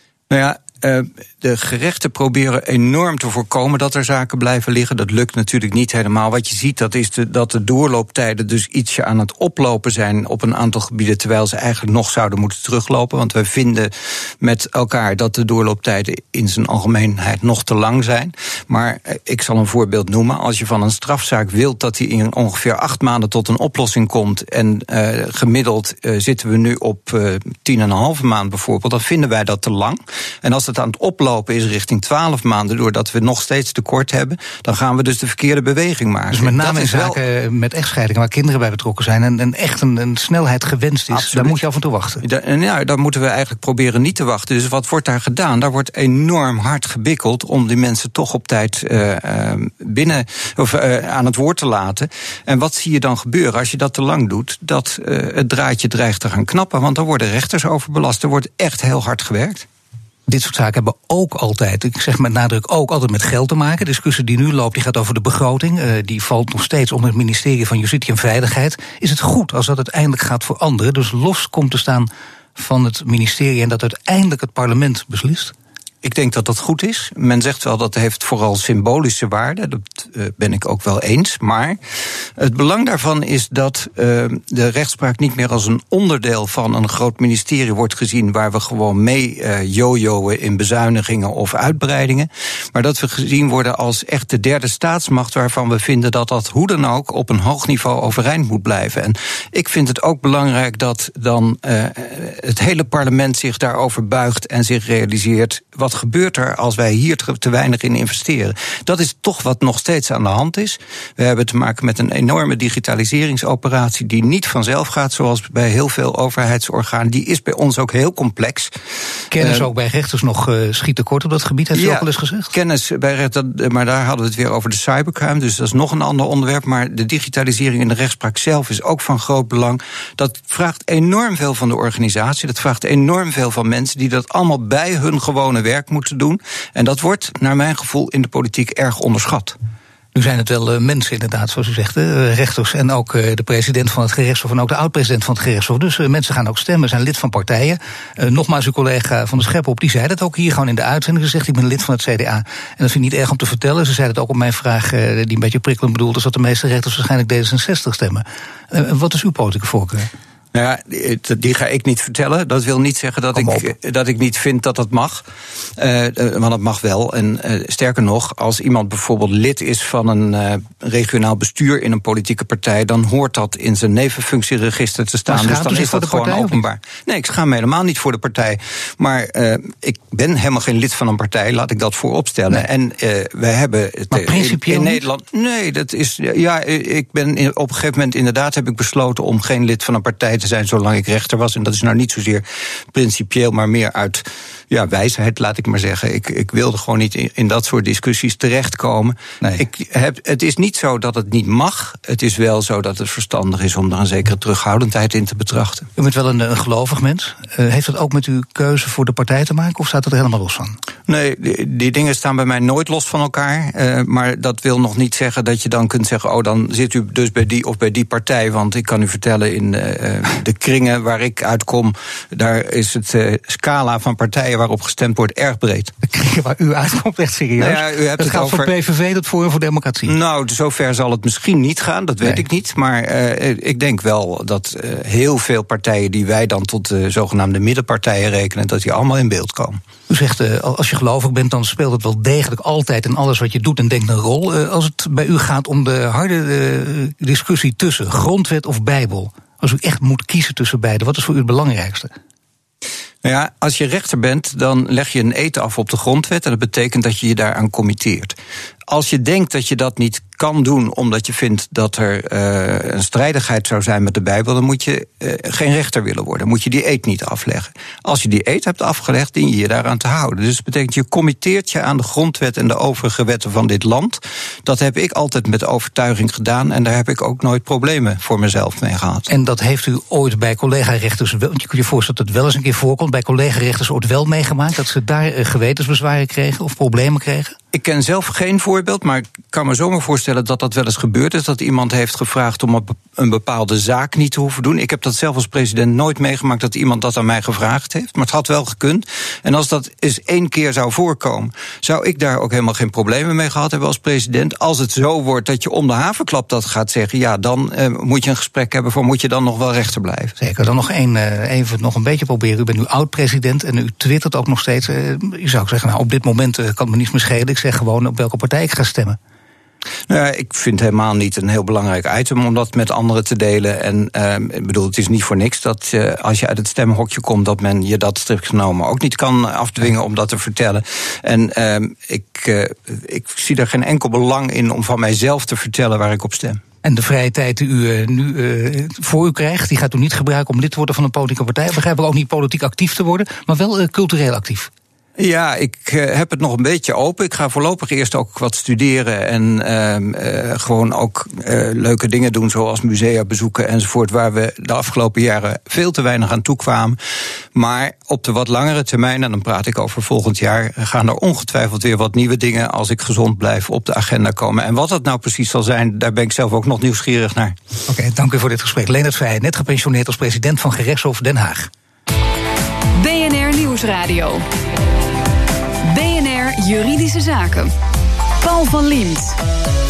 Nou ja, de gerechten proberen enorm te voorkomen dat er zaken blijven liggen. Dat lukt natuurlijk niet helemaal. Wat je ziet, dat is dat de doorlooptijden dus ietsje aan het oplopen zijn op een aantal gebieden, terwijl ze eigenlijk nog zouden moeten teruglopen. Want wij vinden met elkaar dat de doorlooptijden in zijn algemeenheid nog te lang zijn. Maar ik zal een voorbeeld noemen. Als je van een strafzaak wilt dat die in ongeveer acht maanden tot een oplossing komt, en uh, gemiddeld uh, zitten we nu op tien en een halve maand bijvoorbeeld, dan vinden wij dat te lang. En als het aan het oplopen is richting 12 maanden, doordat we nog steeds tekort hebben, dan gaan we dus de verkeerde beweging maken. Dus met name in zaken met echtscheidingen waar kinderen bij betrokken zijn en, en echt een, een, snelheid gewenst is, Absoluut. daar moet je af en toe wachten. Da, ja, daar moeten we eigenlijk proberen niet te wachten. Dus wat wordt daar gedaan? Daar wordt enorm hard gebikkeld om die mensen toch op tijd uh, binnen of uh, aan het woord te laten. En wat zie je dan gebeuren als je dat te lang doet? Dat het draadje dreigt te gaan knappen, want dan worden rechters overbelast. Er wordt echt heel hard gewerkt dit soort zaken hebben ook altijd, ik zeg met nadruk ook altijd met geld te maken. De discussie die nu loopt, die gaat over de begroting. Uh, die valt nog steeds onder het ministerie van Justitie en Veiligheid. Is het goed als dat uiteindelijk gaat veranderen? Dus los komt te staan van het ministerie en dat uiteindelijk het parlement beslist? Ik denk dat dat goed is. Men zegt wel dat heeft vooral symbolische waarde. Dat uh, ben ik ook wel eens. Maar het belang daarvan is dat uh, de rechtspraak niet meer als een onderdeel van een groot ministerie wordt gezien. waar we gewoon mee uh, jojoen in bezuinigingen of uitbreidingen. Maar dat we gezien worden als echt de derde staatsmacht. waarvan we vinden dat dat hoe dan ook op een hoog niveau overeind moet blijven. En ik vind het ook belangrijk dat dan het hele parlement zich daarover buigt en zich realiseert. wat wat gebeurt er als wij hier te weinig in investeren? Dat is toch wat nog steeds aan de hand is. We hebben te maken met een enorme digitaliseringsoperatie die niet vanzelf gaat, zoals bij heel veel overheidsorganen. Die is bij ons ook heel complex. Kennis uh, ook bij rechters nog uh, schiet tekort op dat gebied, heeft u ja, ook al eens gezegd? Kennis bij rechters, maar daar hadden we het weer over de cybercrime, dus dat is nog een ander onderwerp. Maar de digitalisering in de rechtspraak zelf is ook van groot belang. Dat vraagt enorm veel van de organisatie, dat vraagt enorm veel van mensen die dat allemaal bij hun gewone werk moeten doen. En dat wordt, naar mijn gevoel, in de politiek erg onderschat. Nu zijn het wel uh, mensen inderdaad, zoals u zegt, uh, rechters en ook uh, de president van het gerechtshof en ook de oud-president van het gerechtshof. Dus mensen gaan ook stemmen, zijn lid van partijen. nogmaals, uw collega van de Schep op, die zei dat ook hier gewoon in de uitzending. Ze zegt, ik ben lid van het CDA. En dat vind ik niet erg om te vertellen. Ze zei het ook op mijn vraag, die een beetje prikkelend bedoeld is, dat de meeste rechters waarschijnlijk D66 stemmen. wat is uw politieke voorkeur? Nou ja, die ga ik niet vertellen. Dat wil niet zeggen dat, ik, dat ik niet vind dat dat mag. Uh, want dat mag wel. En uh, sterker nog, als iemand bijvoorbeeld lid is van een regionaal bestuur in een politieke partij, dan hoort dat in zijn nevenfunctieregister te staan. Dus dan is dat gewoon openbaar. Nee, ik schaam me helemaal niet voor de partij. Maar ik ben helemaal geen lid van een partij, laat ik dat vooropstellen. Nee. En we hebben het in, in Nederland. Nee, dat is. Ja, ik ben op een gegeven moment inderdaad heb ik besloten om geen lid van een partij te zijn zolang ik rechter was. En dat is nou niet zozeer principieel, maar meer uit ja, wijsheid, laat ik maar zeggen. Ik, ik wilde gewoon niet in, in dat soort discussies terechtkomen. Nee. Ik heb, het is niet zo dat het niet mag. Het is wel zo dat het verstandig is om er een zekere terughoudendheid in te betrachten. U bent wel een, een gelovig mens. Uh, heeft dat ook met uw keuze voor de partij te maken of staat het er helemaal los van? Nee, die, die dingen staan bij mij nooit los van elkaar. Uh, maar dat wil nog niet zeggen dat je dan kunt zeggen: oh, dan zit u dus bij die of bij die partij. Want ik kan u vertellen, in uh, de kringen waar ik uitkom, daar is het scala van partijen waarop gestemd wordt erg breed. Waar u uitkomt echt serieus? Nou ja, u hebt het, het gaat over... PVV, dat Forum voor Democratie. Nou, zover zal het misschien niet gaan, dat weet nee. ik niet. Maar uh, ik denk wel dat uh, heel veel partijen die wij dan tot de zogenaamde middenpartijen rekenen, dat die allemaal in beeld komen. U zegt, uh, als je gelovig bent, dan speelt het wel degelijk altijd in alles wat je doet en denkt een rol. als het bij u gaat om de harde discussie tussen grondwet of Bijbel. Als u echt moet kiezen tussen beide, wat is voor u het belangrijkste? Nou ja, als je rechter bent, dan leg je een eten af op de grondwet. En dat betekent dat je je daaraan committeert. Als je denkt dat je dat niet kan doen omdat je vindt dat er uh, een strijdigheid zou zijn met de Bijbel, dan moet je uh, geen rechter willen worden. Moet je die eet niet afleggen. Als je die eet hebt afgelegd, dien je je daaraan te houden. Dus dat betekent je committeert je aan de grondwet en de overige wetten van dit land. Dat heb ik altijd met overtuiging gedaan en daar heb ik ook nooit problemen voor mezelf mee gehad. En dat heeft u ooit bij collega-rechters, want je kunt je voorstellen dat het wel eens een keer voorkomt, bij collega-rechters ooit wel meegemaakt dat ze daar uh, gewetensbezwaren kregen of problemen kregen? Ik ken zelf geen voorbeeld, maar ik kan me zomaar voorstellen dat dat wel eens gebeurd is. Dat iemand heeft gevraagd om een bepaalde zaak niet te hoeven doen. Ik heb dat zelf als president nooit meegemaakt dat iemand dat aan mij gevraagd heeft. Maar het had wel gekund. En als dat eens één keer zou voorkomen, zou ik daar ook helemaal geen problemen mee gehad hebben als president. Als het zo wordt dat je om de havenklap dat gaat zeggen, ja, dan uh, moet je een gesprek hebben voor moet je dan nog wel rechter blijven. Zeker. Dan nog één, uh, even nog een beetje proberen. U bent nu oud-president en u twittert ook nog steeds. Uh, je zou zeggen, nou, op dit moment kan het me niets meer schelen zeg gewoon op welke partij ik ga stemmen. Nou ja, ik vind helemaal niet een heel belangrijk item om dat met anderen te delen. En uh, ik bedoel, het is niet voor niks dat als je uit het stemhokje komt, dat men je dat strikt genomen ook niet kan afdwingen om dat te vertellen. En uh, ik, uh, ik zie er geen enkel belang in om van mijzelf te vertellen waar ik op stem. En de vrije tijd die u nu uh, voor u krijgt, die gaat u niet gebruiken om lid te worden van een politieke partij. Begrijp ik ook niet politiek actief te worden, maar wel cultureel actief. Ja, ik uh, heb het nog een beetje open. Ik ga voorlopig eerst ook wat studeren en uh, gewoon ook uh, leuke dingen doen, zoals musea bezoeken enzovoort, waar we de afgelopen jaren veel te weinig aan toekwamen. Maar op de wat langere termijn, en dan praat ik over volgend jaar, gaan er ongetwijfeld weer wat nieuwe dingen, als ik gezond blijf, op de agenda komen. En wat dat nou precies zal zijn, daar ben ik zelf ook nog nieuwsgierig naar. Oké, okay, dank u voor dit gesprek. Leonard Vrij, net gepensioneerd als president van Gerechtshof Den Haag. BNR Nieuwsradio. Juridische Zaken. Paul van Liemt.